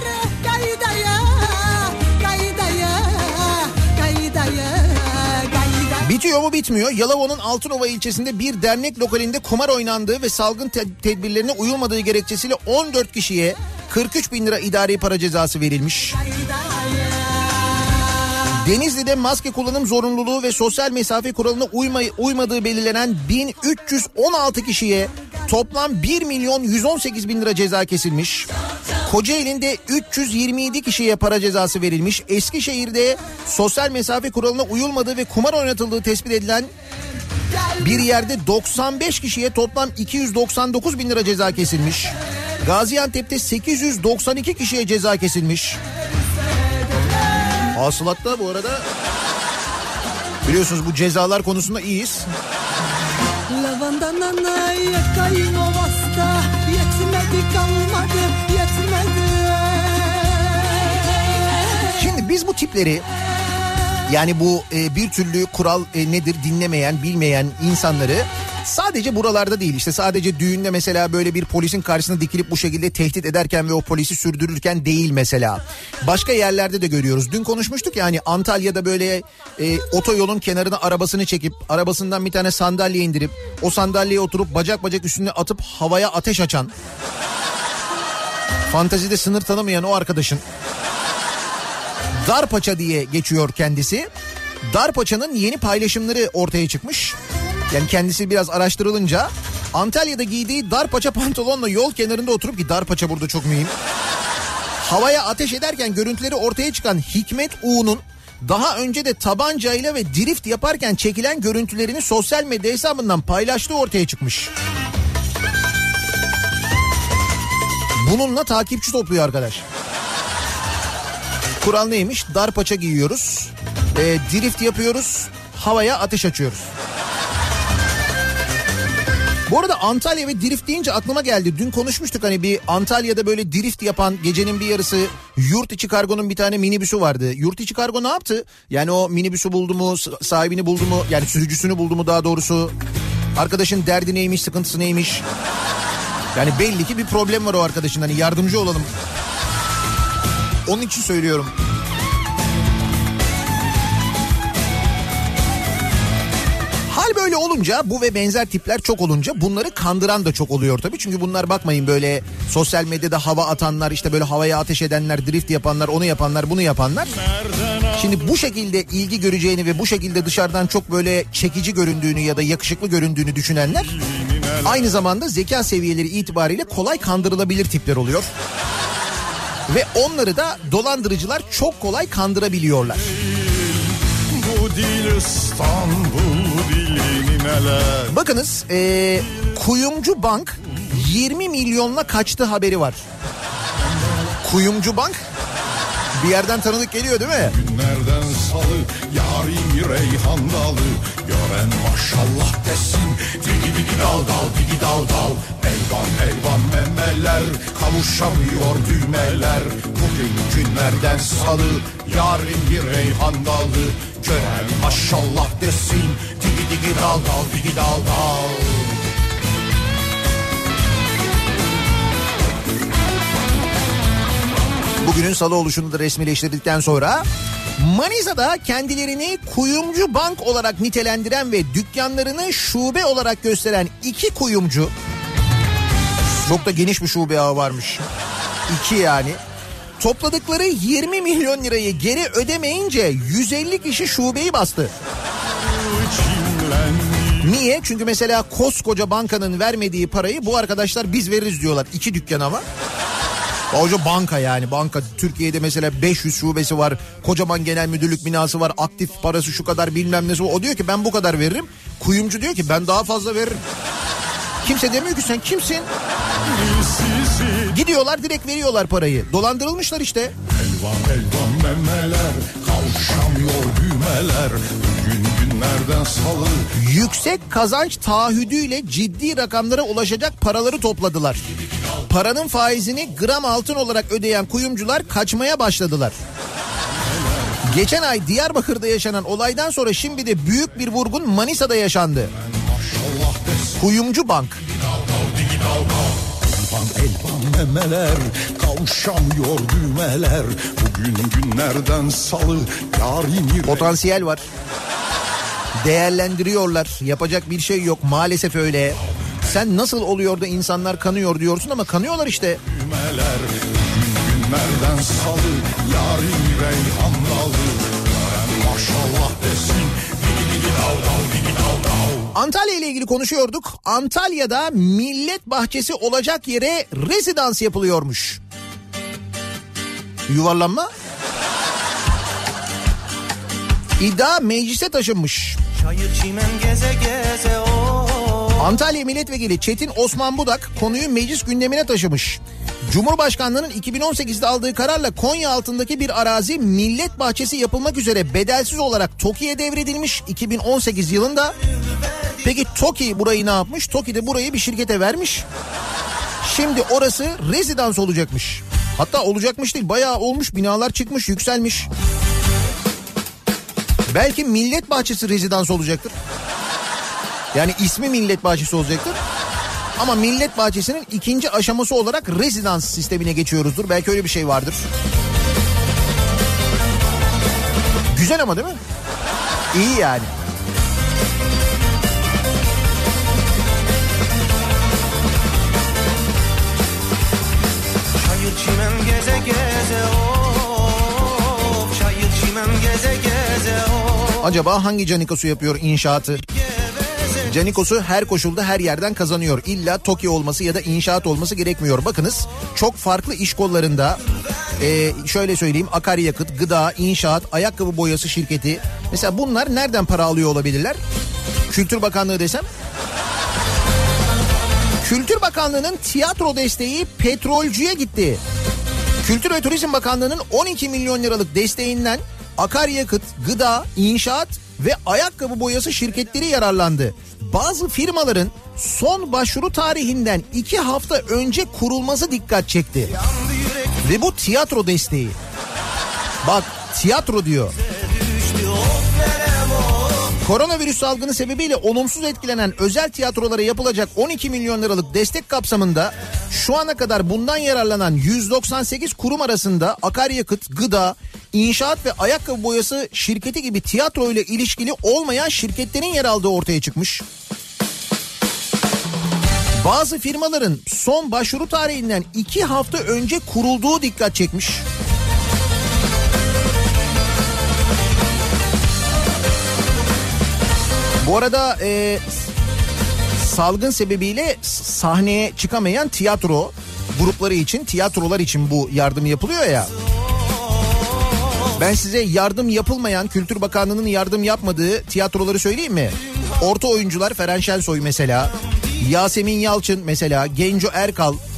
Bitiyor mu bitmiyor. Yalova'nın Altınova ilçesinde bir dernek lokalinde kumar oynandığı ve salgın te- tedbirlerine uyulmadığı gerekçesiyle 14 kişiye 43 bin lira idari para cezası verilmiş. Denizli'de maske kullanım zorunluluğu ve sosyal mesafe kuralına uyma, uymadığı belirlenen 1316 kişiye toplam 1 milyon 118 bin lira ceza kesilmiş. Kocaeli'nde 327 kişiye para cezası verilmiş. Eskişehir'de sosyal mesafe kuralına uyulmadığı ve kumar oynatıldığı tespit edilen bir yerde 95 kişiye toplam 299 bin lira ceza kesilmiş. Gaziantep'te 892 kişiye ceza kesilmiş. Hasılatta bu arada biliyorsunuz bu cezalar konusunda iyiyiz. Lavanda nanaya kaynovasta Yetmedi kalmadı yetmedi. Şimdi biz bu tipleri yani bu e, bir türlü kural e, nedir dinlemeyen bilmeyen insanları sadece buralarda değil işte sadece düğünde mesela böyle bir polisin karşısına dikilip bu şekilde tehdit ederken ve o polisi sürdürürken değil mesela. Başka yerlerde de görüyoruz. Dün konuşmuştuk ya hani Antalya'da böyle e, otoyolun kenarına arabasını çekip arabasından bir tane sandalye indirip o sandalyeye oturup bacak bacak üstüne atıp havaya ateş açan fantazide sınır tanımayan o arkadaşın Darpaça diye geçiyor kendisi. Darpaça'nın yeni paylaşımları ortaya çıkmış. Yani kendisi biraz araştırılınca Antalya'da giydiği darpaça pantolonla yol kenarında oturup ki darpaça burada çok mühim. Havaya ateş ederken görüntüleri ortaya çıkan Hikmet Uğ'un daha önce de tabancayla ve drift yaparken çekilen görüntülerini sosyal medya hesabından paylaştığı ortaya çıkmış. Bununla takipçi topluyor arkadaş. Kural neymiş? Dar paça giyiyoruz. E, drift yapıyoruz. Havaya ateş açıyoruz. Bu arada Antalya ve drift deyince aklıma geldi. Dün konuşmuştuk hani bir Antalya'da böyle drift yapan gecenin bir yarısı yurt içi kargonun bir tane minibüsü vardı. Yurt içi kargo ne yaptı? Yani o minibüsü buldu mu, sahibini buldu mu, yani sürücüsünü buldu mu daha doğrusu. Arkadaşın derdi neymiş, sıkıntısı neymiş? Yani belli ki bir problem var o arkadaşın hani yardımcı olalım. Onun için söylüyorum. Böyle olunca bu ve benzer tipler çok olunca bunları kandıran da çok oluyor tabii. Çünkü bunlar bakmayın böyle sosyal medyada hava atanlar işte böyle havaya ateş edenler, drift yapanlar, onu yapanlar, bunu yapanlar. Şimdi bu şekilde ilgi göreceğini ve bu şekilde dışarıdan çok böyle çekici göründüğünü ya da yakışıklı göründüğünü düşünenler aynı zamanda zeka seviyeleri itibariyle kolay kandırılabilir tipler oluyor. Ve onları da dolandırıcılar çok kolay kandırabiliyorlar. Bu dil İstanbul Bakınız ee, Kuyumcu Bank 20 milyonla kaçtı haberi var. Kuyumcu Bank bir yerden tanıdık geliyor değil mi? Nereden salı yarim reyhan dalı. Gören maşallah desin. Digi digi dal dal digi dal dal. Elvan elvan memeler Kavuşamıyor düğmeler. Bugün günlerden salı Yarim bir reyhan dalı. Gören maşallah desin. Digi digi dal dal digi dal dal. Bugünün salı oluşunu da resmileştirdikten sonra Manisa'da kendilerini kuyumcu bank olarak nitelendiren ve dükkanlarını şube olarak gösteren iki kuyumcu çok da geniş bir şube ağı varmış. İki yani. Topladıkları 20 milyon lirayı geri ödemeyince 150 kişi şubeyi bastı. Niye? Çünkü mesela koskoca bankanın vermediği parayı bu arkadaşlar biz veririz diyorlar. iki dükkan ama. Koca banka yani banka Türkiye'de mesela 500 şubesi var. Kocaman genel müdürlük binası var. Aktif parası şu kadar bilmem nesi. O diyor ki ben bu kadar veririm. Kuyumcu diyor ki ben daha fazla veririm. Kimse demiyor ki sen kimsin? Gidiyorlar direkt veriyorlar parayı. Dolandırılmışlar işte. Elvan elvan memeler Kavuşamıyor düğmeler Bugün Yüksek kazanç taahhüdüyle ciddi rakamlara ulaşacak paraları topladılar. Paranın faizini gram altın olarak ödeyen kuyumcular kaçmaya başladılar. Geçen ay Diyarbakır'da yaşanan olaydan sonra şimdi de büyük bir vurgun Manisa'da yaşandı. Kuyumcu Bank. Elvan memeler Kavuşamıyor düğmeler Bugün günlerden salı Yarim Potansiyel var. Değerlendiriyorlar. Yapacak bir şey yok. Maalesef öyle. Sen nasıl oluyor da insanlar kanıyor diyorsun ama kanıyorlar işte. düğmeler günlerden salı Yarim reyhan dalı Gören maşallah desin Digi digi dav dav digi dav dav Antalya ile ilgili konuşuyorduk. Antalya'da millet bahçesi olacak yere rezidans yapılıyormuş. Yuvarlanma. İddia meclise taşınmış. Çayır çimen geze geze o Antalya Milletvekili Çetin Osman Budak konuyu meclis gündemine taşımış. Cumhurbaşkanlığının 2018'de aldığı kararla Konya altındaki bir arazi millet bahçesi yapılmak üzere bedelsiz olarak TOKİ'ye devredilmiş 2018 yılında. Peki TOKİ burayı ne yapmış? TOKİ de burayı bir şirkete vermiş. Şimdi orası rezidans olacakmış. Hatta olacakmış değil bayağı olmuş binalar çıkmış yükselmiş. Belki millet bahçesi rezidans olacaktır. Yani ismi millet bahçesi olacaktır. Ama millet bahçesinin ikinci aşaması olarak rezidans sistemine geçiyoruzdur. Belki öyle bir şey vardır. Güzel ama değil mi? İyi yani. Çayır çimen geze geze o Çayır çimen geze geze Acaba hangi Canikosu yapıyor inşaatı? Canikosu her koşulda her yerden kazanıyor. İlla TOKİ olması ya da inşaat olması gerekmiyor. Bakınız çok farklı iş kollarında e, şöyle söyleyeyim akaryakıt, gıda, inşaat, ayakkabı boyası şirketi. Mesela bunlar nereden para alıyor olabilirler? Kültür Bakanlığı desem? Kültür Bakanlığı'nın tiyatro desteği petrolcüye gitti. Kültür ve Turizm Bakanlığı'nın 12 milyon liralık desteğinden akaryakıt, gıda, inşaat ve ayakkabı boyası şirketleri yararlandı. Bazı firmaların son başvuru tarihinden iki hafta önce kurulması dikkat çekti. Ve bu tiyatro desteği. Bak tiyatro diyor. Koronavirüs salgını sebebiyle olumsuz etkilenen özel tiyatrolara yapılacak 12 milyon liralık destek kapsamında şu ana kadar bundan yararlanan 198 kurum arasında akaryakıt, gıda, inşaat ve ayakkabı boyası şirketi gibi tiyatro ile ilişkili olmayan şirketlerin yer aldığı ortaya çıkmış. Bazı firmaların son başvuru tarihinden iki hafta önce kurulduğu dikkat çekmiş. Bu arada e, salgın sebebiyle sahneye çıkamayan tiyatro grupları için, tiyatrolar için bu yardım yapılıyor ya. Ben size yardım yapılmayan, Kültür Bakanlığı'nın yardım yapmadığı tiyatroları söyleyeyim mi? Orta oyuncular Feren Şensoy mesela, Yasemin Yalçın mesela, Genco Erkal